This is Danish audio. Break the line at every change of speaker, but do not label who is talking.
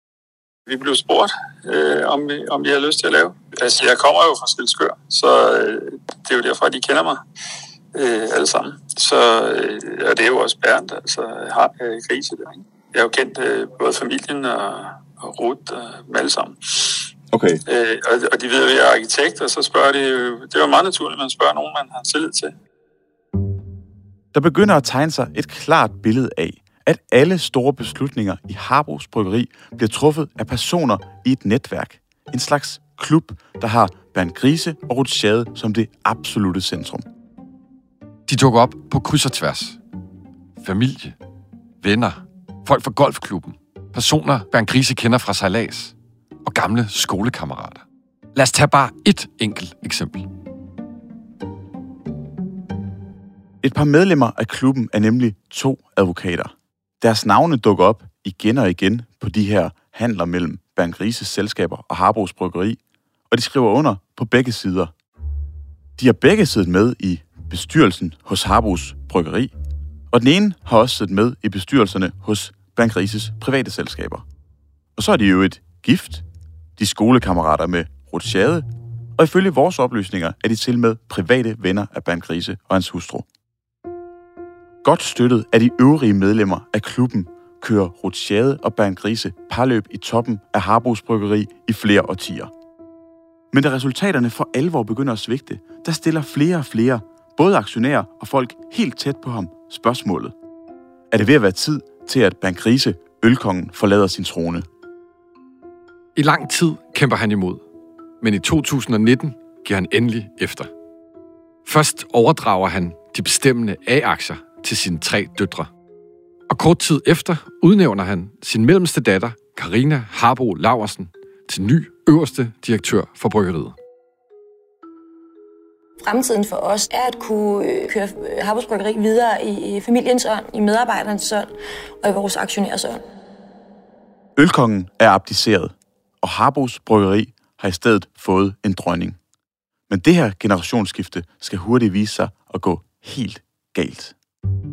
Vi blev spurgt, øh, om, vi, om vi havde lyst til at lave. Altså, jeg kommer jo fra Skilskør, så øh, det er jo derfor, de kender mig øh, alle sammen. Så, øh, og det er jo også Bernd, altså har øh, grise der. Ikke? Jeg har jo kendt øh, både familien og, og Ruth og dem alle sammen.
Okay.
Øh, og, og de ved at jeg er arkitekt, og så spørger de jo, det er jo meget naturligt, at man spørger nogen, man har tillid til.
Der begynder at tegne sig et klart billede af, at alle store beslutninger i Harbos Bryggeri bliver truffet af personer i et netværk. En slags klub, der har Bernd Grise og Rothschild som det absolute centrum.
De dukker op på kryds og tværs. Familie, venner, folk fra golfklubben, personer, Bernd Grise kender fra sejlads, og gamle skolekammerater. Lad os tage bare et enkelt eksempel.
Et par medlemmer af klubben er nemlig to advokater. Deres navne dukker op igen og igen på de her handler mellem Bernd selskaber og Harbros Bryggeri, og de skriver under på begge sider. De har begge siddet med i bestyrelsen hos Harbos Bryggeri, og den ene har også siddet med i bestyrelserne hos Bankrises private selskaber. Og så er de jo et gift, de skolekammerater med Rothschild, og ifølge vores oplysninger er de til med private venner af Bernd Grise og hans hustru. Godt støttet af de øvrige medlemmer af klubben, kører Rothschild og Bernd Grise parløb i toppen af Harbos Bryggeri i flere årtier. Men da resultaterne for alvor begynder at svigte, der stiller flere og flere, både aktionærer og folk helt tæt på ham, spørgsmålet. Er det ved at være tid til, at Bernd Grise, ølkongen, forlader sin trone?
I lang tid kæmper han imod, men i 2019 giver han endelig efter. Først overdrager han de bestemmende A-aktier til sine tre døtre. Og kort tid efter udnævner han sin mellemste datter, Karina Harbo Laversen, til ny øverste direktør for bryggeriet.
Fremtiden for os er at kunne øh, køre Harbos Bryggeri videre i familiens ånd, i medarbejdernes ånd og i vores aktionærers ånd.
Ølkongen er abdiceret, og Harbos Bryggeri har i stedet fået en dronning. Men det her generationsskifte skal hurtigt vise sig at gå helt galt.